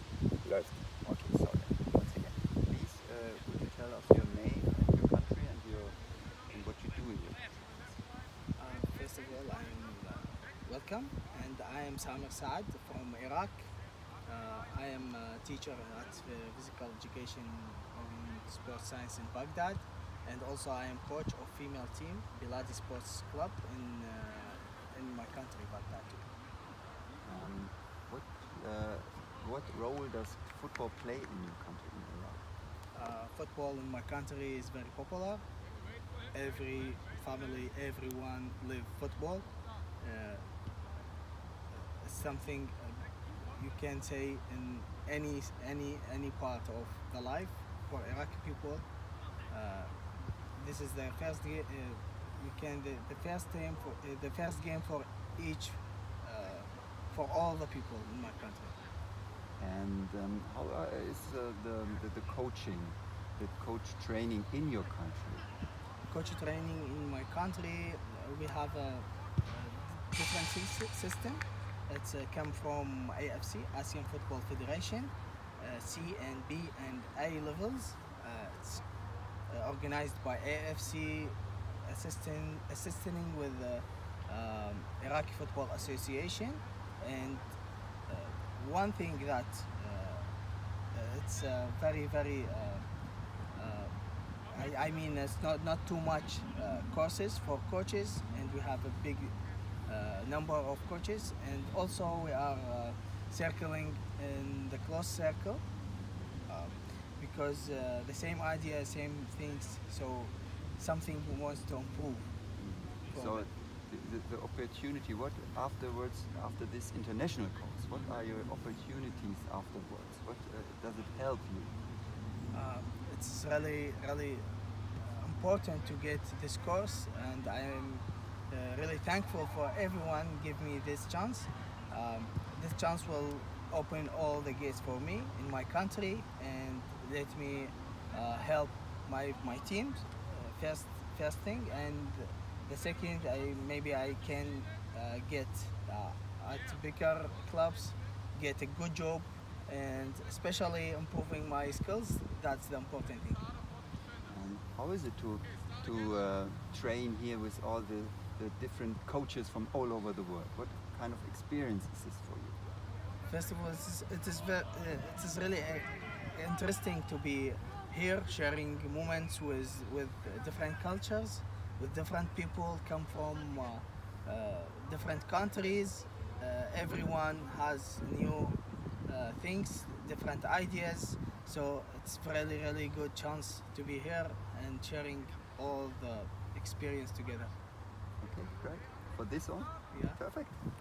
am Samer Saad from Iraq. Uh, I am a teacher at physical education and sports science in Baghdad, and also I am coach of female team Biladi Sports Club in uh, in my country, Baghdad. Um, what uh, what role does football play in your country in Iraq? Uh, football in my country is very popular. Every family, everyone live football. Uh, something uh, you can say in any any any part of the life for Iraqi people. Uh, this is the first game. Uh, you can the, the first game for uh, the first game for each uh, for all the people in my country. And um, how uh, is uh, the, the the coaching, the coach training in your country? coach training in my country, we have a, a different sys- system. It's uh, come from AFC, Asian Football Federation, uh, C and B and A levels. Uh, it's organized by AFC, assisting, assisting with the um, Iraqi Football Association. And one thing that it's uh, very, very uh, uh, I, I mean, it's not, not too much courses for coaches, and we have a big number of coaches, and also we are uh, circling in the close circle um, because uh, the same idea, same things, so something we want to improve. So the, the, opportunity, what afterwards, after this international course, what are your opportunities afterwards? What uh, does it help you? Uh, it's really, really uh, important to get this course, and I am uh, really thankful for everyone give me this chance. Um, this chance will open all the gates for me in my country and let me uh, help my my teams. Uh, first, first thing, and the second, I maybe I can uh, get uh, at bigger clubs, get a good job, and especially improving my skills. That's the important thing. And how is it to to uh, train here with all the, the different coaches from all over the world? What kind of experience is this for you? First of all, it is, it is, uh, it is really uh, interesting to be here sharing moments with, with different cultures, with different people come from uh, uh, different countries. Uh, everyone has new uh, things, different ideas. So it's really, really good chance to be here and sharing all the experience together. Okay, great. For this one? Yeah. Perfect.